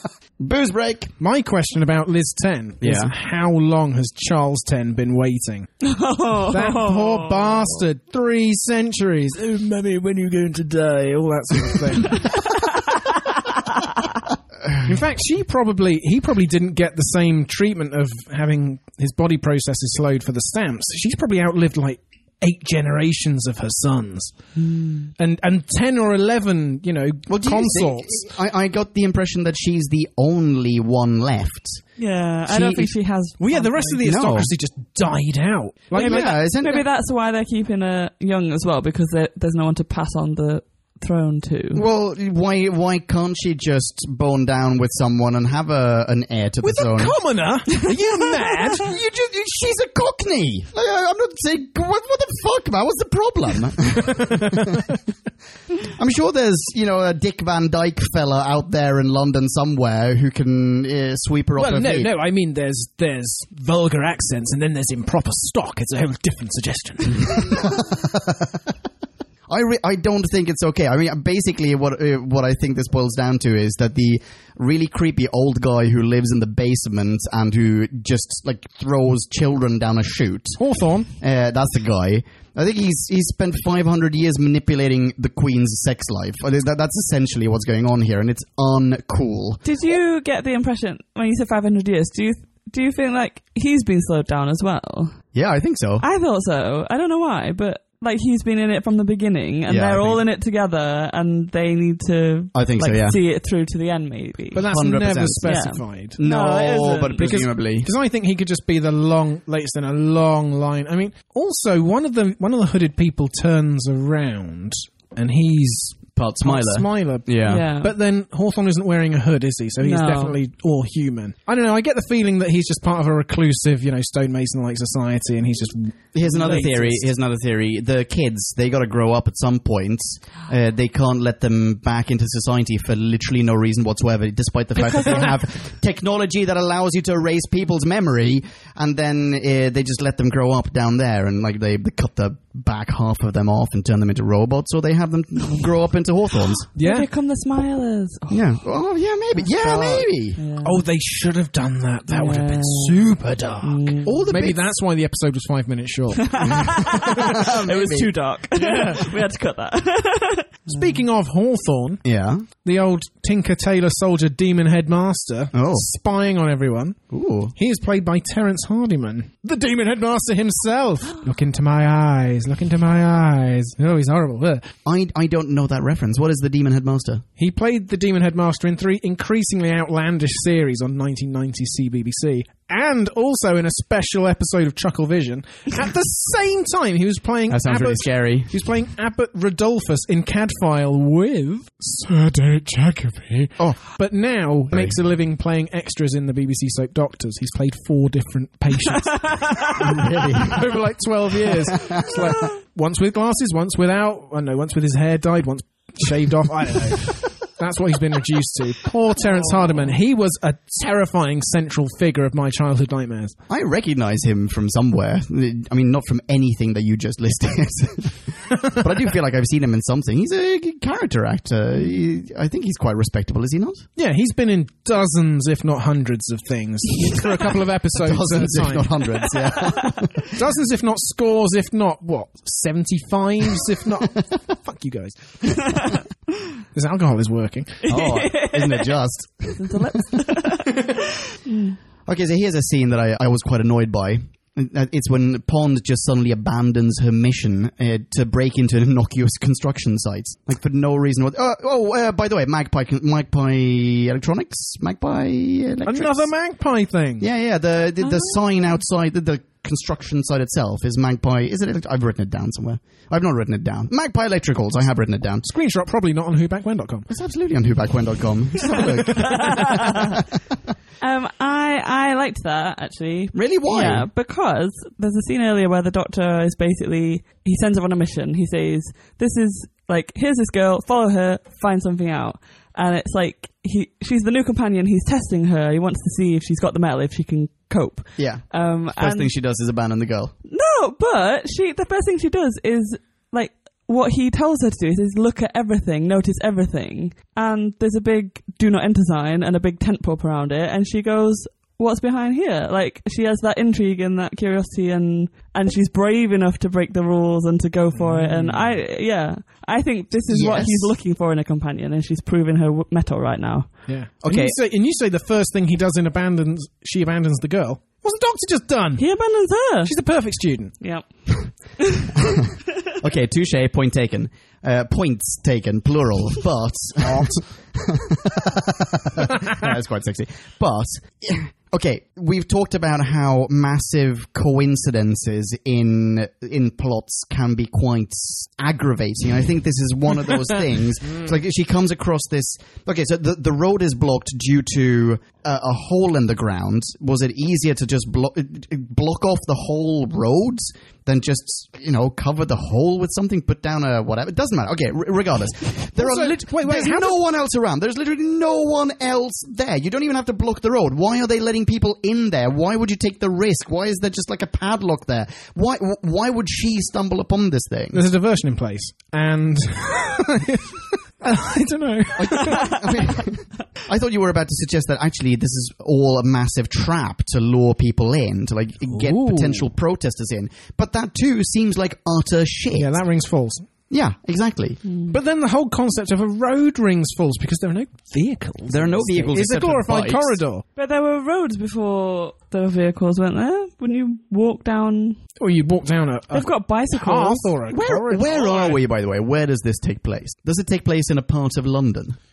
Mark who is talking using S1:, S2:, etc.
S1: Booze break.
S2: My question about Liz Ten is
S1: Yeah.
S2: how long has Charles Ten been waiting? That poor bastard, three centuries. Oh, mummy, when are you going to die? All that sort of thing. In fact, she probably he probably didn't get the same treatment of having his body processes slowed for the stamps. She's probably outlived like eight generations of her sons, and and ten or eleven, you know,
S1: What do you think?
S2: consorts.
S1: I, I got the impression that she's the only one left.
S3: Yeah. I don't
S1: She-
S3: think she has.
S2: Well, yeah, the rest of the
S1: No.
S2: aristocracy just died out. Like, like-
S1: yeah, isn't
S3: Maybe that's why they're keeping her young as well because there- there's no one to pass on the throne to.
S1: Well, why why can't she just bone down with someone and have a an heir to
S2: with
S1: the throne?
S2: a commoner? Are you mad?
S1: you just, she's a cockney. Like, I, I'm not saying what, what the fuck, man. What's the problem? I'm sure there's you know a Dick Van Dyke fella out there in London somewhere who can uh, sweep her off
S2: Well,
S1: her
S2: no,
S1: feet.
S2: no. I mean, there's there's vulgar accents, and then there's improper stock. It's a whole different suggestion.
S1: I, re- I don't think it's okay. I mean, basically, what uh, what I think this boils down to is that the really creepy old guy who lives in the basement and who just like throws children down a chute.
S2: Hawthorne.
S1: Uh, that's the guy. I think he's he's spent 500 years manipulating the queen's sex life. Uh, That, that's essentially what's going on here, and it's uncool.
S3: Did you get the impression when you said 500 years? Do you do you think like he's been slowed down as well?
S1: Yeah, I think so.
S3: I thought so. I don't know why, but like he's been in it from the beginning, and
S1: Yeah,
S3: they're
S1: I
S3: all in
S1: think-
S3: it together, and they need to.
S1: I think so,
S3: like,
S1: yeah.
S3: See it through to the end, maybe.
S2: But that's
S1: 100%.
S2: never
S1: Yeah.
S2: specified.
S3: No, it isn't.
S2: Because- Because I think he could just be the long latest in a long line. I mean, also one of the one of the hooded people turns around, and he's
S1: part
S2: part Smiler.
S3: Yeah.
S2: But then Hawthorne isn't wearing a hood, is he? So he's
S3: No.
S2: definitely all human. I don't know. I get the feeling that he's just part of a reclusive, you know, stonemason-like society, and he's just
S1: Here's another
S2: Latest.
S1: theory. Here's another theory. The kids, they got to grow up at some point. Uh, they can't let them back into society for literally no reason whatsoever, despite the fact that they have technology that allows you to erase people's memory, and then uh, they just let them grow up down there, and like they, they cut the back half of them off and turn them into robots, or they have them grow up into Hawthorns.
S2: yeah.
S3: Here come the smilers. Oh,
S1: yeah. Oh, yeah, maybe. Yeah, maybe.
S2: Oh, they should have done that. That would have been super dark.
S1: All the
S2: Maybe
S1: big-
S2: that's why the episode was five minutes short.
S3: it was too dark. we had to cut that.
S2: Speaking of Hawthorne,
S1: Yeah.
S2: the old Tinker Tailor Soldier Demon Headmaster,
S1: Oh.
S2: spying on everyone,
S1: Ooh.
S2: he is played by Terence Hardiman, the Demon Headmaster himself. look into my eyes, look into my eyes. Oh, he's horrible. Ugh.
S1: I, I don't know that reference. What is the Demon Headmaster?
S2: He played the Demon Headmaster in three increasingly outlandish series on 1990 CBBC, and also in a special episode of Chuckle Vision. At the same time, he was playing. Abbot-
S1: scary.
S2: He was playing Abbot Rodolphus in Cadfile with Sir Derek Jacobi.
S1: Oh.
S2: But now makes a living playing extras in the BBC soap Doctors. He's played four different patients over like 12 years. It's like, once with glasses, once without. I don't know, once with his hair dyed, once shaved off. I don't know. That's what he's been reduced to. Poor Terence Hardiman. He was a terrifying central figure of my childhood nightmares.
S1: I recognize him from somewhere. I mean, not from anything that you just listed. but I do feel like I've seen him in something. He's a g- character actor. He, I think he's quite respectable, is he not?
S2: Yeah, he's been in dozens, if not hundreds, of things for a couple of episodes
S1: Dozens,
S2: at a
S1: if
S2: time.
S1: not hundreds. Yeah.
S2: dozens, if not scores, if not what seventy fives, if not fuck you guys. this alcohol is working.
S1: oh, isn't it just? Okay, so here's a scene that I, I was quite annoyed by. Uh, It's when Pond just suddenly abandons her mission uh, to break into an innocuous construction site, like for no reason. what- Uh, oh, uh, by the way, Magpie, con- Magpie Electronics, Magpie Electrics.
S2: Another magpie thing.
S1: Yeah, yeah. The the, the sign outside the, the construction site itself is Magpie. Is it? elect- I've written it down somewhere. I've not written it down. Magpie Electricals. I have written it down.
S2: Screenshot probably not on whobackwhen.com.
S1: It's absolutely on whobackwhen.com. Just have a look.
S3: Um, I I liked that actually.
S1: Really? Why?
S3: Yeah, because there's a scene earlier where the doctor is basically he sends her on a mission. He says, "This is like here's this girl, follow her, find something out." And it's like he she's the new companion. He's testing her. He wants to see if she's got the metal, if she can cope.
S1: Yeah.
S3: Um,
S1: First
S3: and-
S1: thing she does is abandon the girl.
S3: no, but she the first thing she does is like what he tells her to do is look at everything, notice everything. And there's a big do not enter sign and a big tent pole around it and she goes What's behind here? Like she has that intrigue and that curiosity, and and she's brave enough to break the rules and to go for it. And I, yeah, I think this is what
S1: Yes.
S3: he's looking for in a companion, and she's proving her w- metal right now.
S2: Yeah. And
S1: Okay.
S2: you, say, and you say the first thing he does in abandons, she abandons the girl. What's the doctor just done?
S3: He abandons her.
S2: She's the perfect student.
S3: yeah,
S1: Okay, touche, point taken. Uh, points taken, plural, but. Yeah, That's quite sexy. But, okay, we've talked about how massive coincidences in in plots can be quite aggravating. And I think this is one of those things.
S2: Mm.
S1: It's like she comes across this. Okay, so the, the road is blocked due to a, a hole in the ground. Was it easier to just block block off the whole roads than just you know cover the hole with something, put down a whatever? It doesn't matter. Okay, r- regardless, there are
S2: Also,
S1: lit-
S2: wait, wait,
S1: there's
S2: how
S1: no one else around. There's literally no one else there. You don't even have to block the road. Why are they letting people in there? Why would you take the risk? Why is there just like a padlock there? Why wh- why would she stumble upon this thing?
S2: There's a diversion in place, and I don't know.
S1: I mean, I thought you were about to suggest that actually this is all a massive trap to lure people in, to like get
S2: Ooh.
S1: potential protesters in. But that too seems like utter shit.
S2: yeah, that rings false.
S1: Yeah, exactly.
S2: But then the whole concept of a road rings false because there are no vehicles.
S1: There are no vehicles.
S2: It's a
S1: except for
S2: glorified
S1: bikes.
S2: corridor.
S3: but there were roads before there were vehicles, weren't there? Wouldn't you walk down
S2: Or you walk down a, a
S3: They've got
S2: path
S3: bicycles.
S2: or a
S1: Where,
S2: corridor.
S1: where are we, by the way? Where does this take place? Does it take place in a part of London?